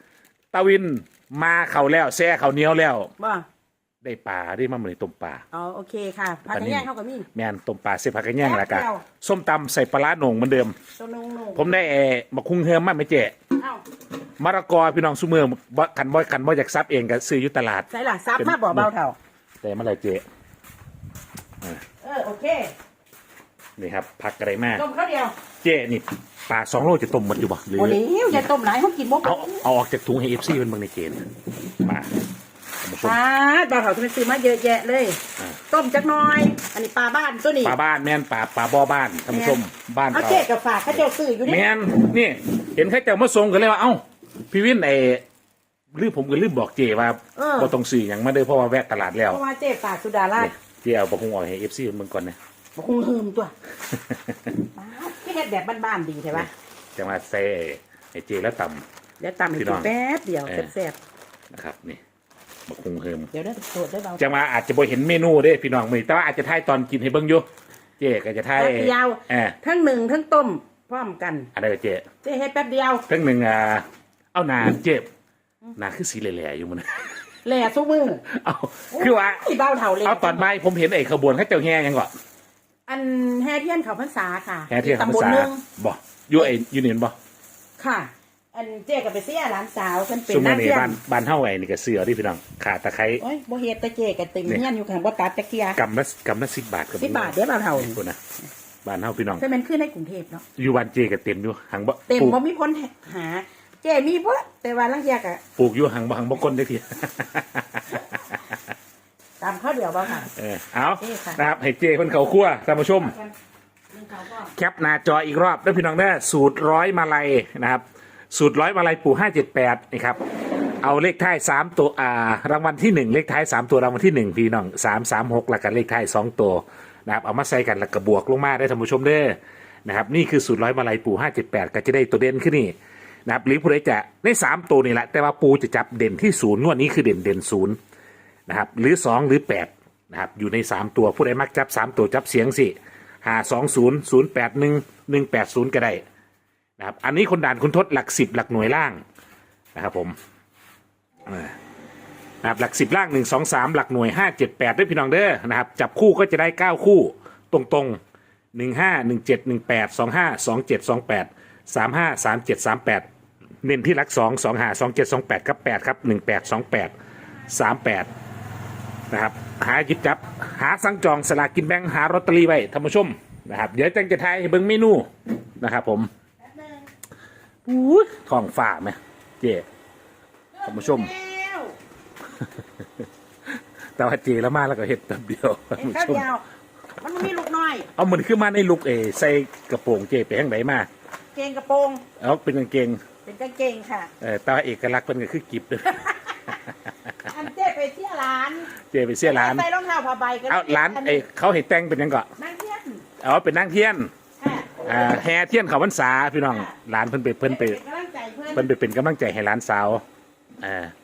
ตาวินมาเขาแล้วแซ่เขาเหนียวแล้ว บ่ได้ปลาได้มาเหมือนต้มปลา อ๋อโอเคค่ะพักกันแย่งเข้ากับมี่ แม่นต้มปลาเสผักกระแย่งแล้วกันแป๊บเดียว ส้มตำใส่ปลาร้าโหน่งเหมือนเดิม ตัวนุ่งนุ่งผมได้เออมาคุ้งเฮิมมาไหมเจ เอ้า มะละกอพี่น้องซุมือบ่ขันบ่ขันบ่อยากซับเองก็ซื้ออยู่ตลาด ใส่ละซับมาบ่เบาเท่า แต่เมื่อไหรเจเออโอเค นี่ครับผักกระไรมากต้มข้าวเดียวเจนี่ปลาสองโลจะต้มหมดอยู่บ่หรือโอ้ยอย่าต้มหลายเขากินหมกเอาเอาออกจากถุงให้เอฟซีเป็นบางในเกณฑ์มาท่านผู้ชมปลาเบาเท่าจะไปซื้อมาเยอะแยะเลยอ่าต้มจักหน้อย อันนี้ปลาบ้านตัวนี้ปลาบ้านแม่นปลาปลาบ่อบ้านท่านผู้ชมบ้านเอาเราเจ๊กับฝากเข้าเจ้าซื้ออยู่นี่แม่นนี่ เห็นเข้าเจ้ามาส่งกันเลยว่าเอ้า พี่วินไอ้ลืมผมก็ลืมบอกเจว่าบ่ต้องซื้ออย่างมาเด้อเพราะว่าแวะตลาดแล้วเพราะว่าเจ๊ฝากสุดาราชเนี่ยเจเอาบะคงออกให้เอฟซีเบิ่งก่อนนะบอกคงหืมตัวป๊าดที่เฮ็ดแบบบ้านๆดีใช่ปะจะมาใส่ไอ้เจแล้วต่เดี๋ยวตำให้พี่น้กิอนงแป๊บเดียวเออ แซ่บำนะครับนี่บะคงเฮิมๆเดี๋ยวได้โสดได้เบาจะมาอาจจะบ่เห็นเมนูเด้พี่น้องมื้อนี้แต่ว่าอาจจะถ่ายตอนกินให้เบิ่งอยู่เจก็จะถ่ายแป๊บเดียวเออทั้งหนึ่งทั้งต้มพร้อมกันอะไรกับเจ เจ๊เฮ็ดแป๊บเดียว เรื่องหนึ่งอ่า เอาหนาเจ็บหนาคือสีแหล่ๆอยู่มันแหล่สู้มือเอาคือว่าโยเบ้าเท่าเลยเอาตอนไม้ผมเห็นไอ้ขบวนเข้าเจ้าแห่ยังก่อนอันแห่เทียนเขาพรรษาค่ะแห่เที่ยงตำคำบลษาหนึงบ่อยู่ไอ้อยูเนียนบ่ค่ะ อันเจ๊กับไปเสียหลานสาวฉันเป็นซุมนัอกนี่เรียบ้านนบ้านเฮาไอ้นี่ก็เสือที่พี่น้องขาตะไคร้โอ้ยบ่เฮ็ดแต่เจ๊กับติ่งนี่เฮียนอยู่ข้างบ่ตัดตะเกียกำละกำละสิบบาทกับสิบบาทเดี๋ยวเบาเท่าคนนะบ้านเฮาพี่น้องแต่มันขึ้นในกรุงเทพเนาะอยู่บ้านเจก็เต็มอยู่หังบ่เต็มปลูกบ่มีคนหา เจ๊มีบ่แต่ว่าลังเทียกะปลูกอยู่หังบ่หังบ่คนได้ที ตามข้าวเดียวเบาเท่าเออเอาโอเคค่ะ นะครับให้เจเพิ่นเข้าครัวท่านผู้ชมหนึ่งเขาก็แคปหน้าจออีกรอบด้วยพี่น้องได้อสูตรร้อยมาลัยนะครับ สูตรร้อยมาลัยปู่ห้าเจ็ดแปดนี่ครับ เอาเลขท้ายสามตัวอ่ารางวัลที่หนึ่งเลขท้ายสามตัวรางวัลที่หนึ่งพี่น้องสามสามหกหลักกันเลขท้ายสองตัวนะครับเอามาใส่กันแล้วก็บวกลงมาได้ท่านผู้ชมเด้อนะครับนี่คือสูตรร้อยมาลัยปูห้าเจ็ดแปดก็จะได้ตัวเด่นขึ้นนี่ นะครับหรือผู้ใดจะได้สามตัวนี่แหละ แต่ว่าปูจะจับเด่นที่ศูนย์งวดนี้คือเด่นเด่นศูนย์นะครับหรือสองหรือแปดนะครับอยู่ในสามตัวผู้ใดมักจับสามตัวจับเสียงสิหาสองศูนย์ศูนย์แปดหนึ่งหนึ่งแปดศูนย์ก็ได้นะครับอันนี้คนด่านคุณทศหลักสิบหลักหน่วยล่างนะครับผมนะครับหลักสิบล่างหนึ่งสองสามหลักหน่วยห้าเจ็ดแปดด้วยพี่น้องเด้อนะครับจับคู่ก็จะได้เก้าคู่ตรงตรงหนึ่งห้าหนึ่งเจ็ดหนึ่งแปดสองห้าสองเจ็ดสองแปดสามห้าสามเจ็ดสามแปด เน้นที่หลักสองสองห้าสองเจ็ดสองแปดกับแปดครับหนึ่งแปดสองแปดสามแปดนะครับหาหยิบจับ หาสั่งจองสลากกินแบ่งหาลอตเตอรี่ไว้ท่านผู้ชมนะครับเดี๋ยวจังจะทายให้เบิ่งเมนูนะครับผมอู้ยทองฝ่าไหมเจ๊ท่านผู้ชมแล้วแต่ว่าเจแล้วมาแล้วก็เห็ดแป๊บเดียวเห็นข้าวเดียวมันบ่มีลูกน้อย เอามันขึ้นมาในลุกเอใส่กระโปรงเจไปข้างไหนมา เกงกระโปรง เอาเป็นกางเกง เป็นกางเกงค่ะ เออแต่ว่าเอกลักษณ์มันก็คือกิบด้วยอันเจ๊ไปเที่ยวร้านเจไปเสียร้าน ใส่รองเท้าผ้าใบก็เอาร้านเอเขาเห็ดแต่งเป็นหยังก่อนนั่งเที่ยงเอาเป็นนั่งเทียนค่ะอ่าแห่เทียนเขาพรรษาพี่น้องร้านเพิ่นไปเพิ่นไปกำลังใจเพื่อนเพิ่นไปเป็นกำลังใจให้ร้านสาวอ่า